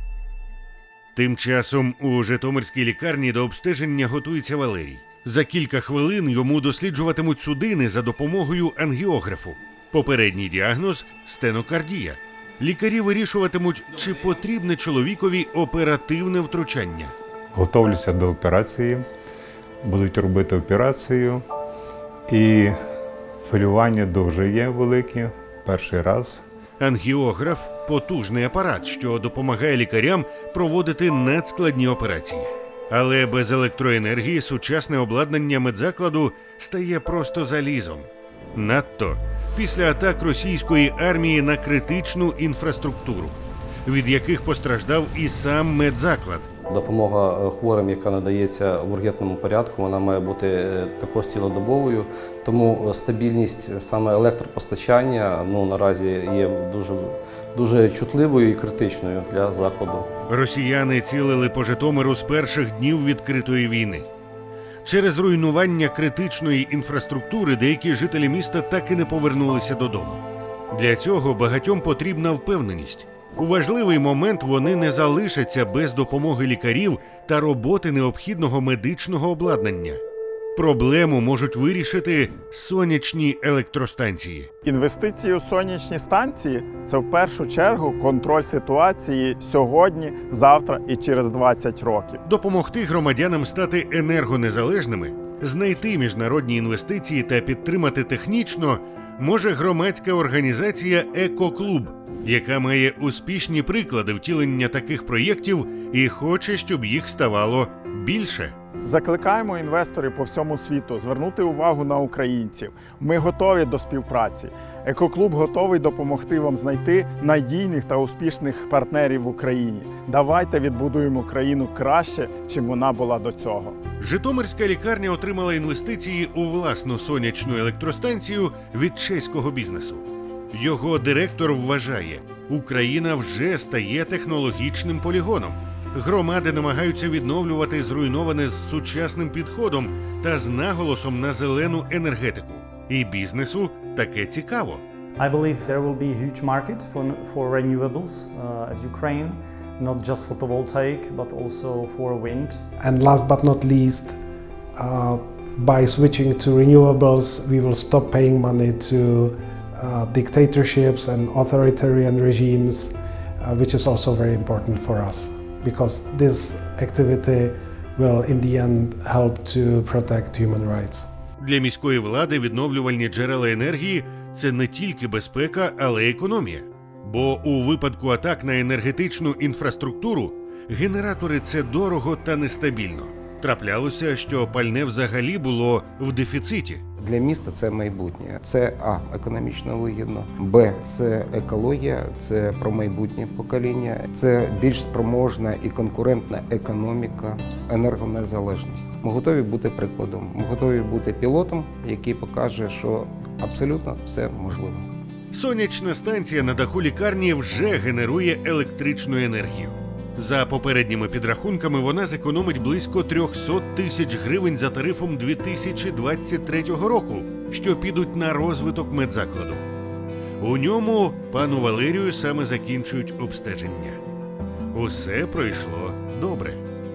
Тим часом у Житомирській лікарні до обстеження готується Валерій. За кілька хвилин йому досліджуватимуть судини за допомогою ангіографу. Попередній діагноз стенокардія. Лікарі вирішуватимуть, чи потрібне чоловікові оперативне втручання. Готовлюся до операції, будуть робити операцію, і хвилювання дуже є велике. Перший раз. Ангіограф потужний апарат, що допомагає лікарям проводити надскладні операції. Але без електроенергії сучасне обладнання медзакладу стає просто залізом. Надто після атак російської армії на критичну інфраструктуру, від яких постраждав і сам медзаклад. Допомога е, хворим, яка надається в ургентному порядку, вона має бути е, також цілодобовою. Тому е, стабільність саме електропостачання ну, наразі є дуже, дуже чутливою і критичною для закладу. Росіяни цілили по Житомиру з перших днів відкритої війни. Через руйнування критичної інфраструктури деякі жителі міста так і не повернулися додому. Для цього багатьом потрібна впевненість. У важливий момент вони не залишаться без допомоги лікарів та роботи необхідного медичного обладнання. Проблему можуть вирішити сонячні електростанції. Інвестиції у сонячні станції це в першу чергу контроль ситуації сьогодні, завтра і через 20 років. допомогти громадянам стати енергонезалежними, знайти міжнародні інвестиції та підтримати технічно може громадська організація Екоклуб, яка має успішні приклади втілення таких проєктів і хоче, щоб їх ставало більше. Закликаємо інвесторів по всьому світу звернути увагу на українців. Ми готові до співпраці. Екоклуб готовий допомогти вам знайти надійних та успішних партнерів в Україні. Давайте відбудуємо країну краще, чим вона була до цього. Житомирська лікарня отримала інвестиції у власну сонячну електростанцію від чеського бізнесу. Його директор вважає, Україна вже стає технологічним полігоном. Громади намагаються відновлювати зруйноване з сучасним підходом та з наголосом на зелену енергетику. І бізнесу таке цікаво. I believe there will be a huge market for, for renewables uh, at Ukraine, not just photovoltaic, but also for wind. And last but not least, uh, by switching to renewables, we will stop paying money to uh, dictatorships and authoritarian regimes, uh, which is also very important for us because this activity will, in the end, help to protect human rights. Для міської влади відновлювальні джерела енергії це не тільки безпека, але й економія. Бо у випадку атак на енергетичну інфраструктуру генератори це дорого та нестабільно. Траплялося, що пальне взагалі було в дефіциті. Для міста це майбутнє. Це А економічно вигідно, Б це екологія, це про майбутнє покоління, це більш спроможна і конкурентна економіка, енергонезалежність. Ми готові бути прикладом. Ми готові бути пілотом, який покаже, що абсолютно все можливо. Сонячна станція на даху лікарні вже генерує електричну енергію. За попередніми підрахунками, вона зекономить близько 300 тисяч гривень за тарифом 2023 року, що підуть на розвиток медзакладу. У ньому пану Валерію саме закінчують обстеження. Усе пройшло добре.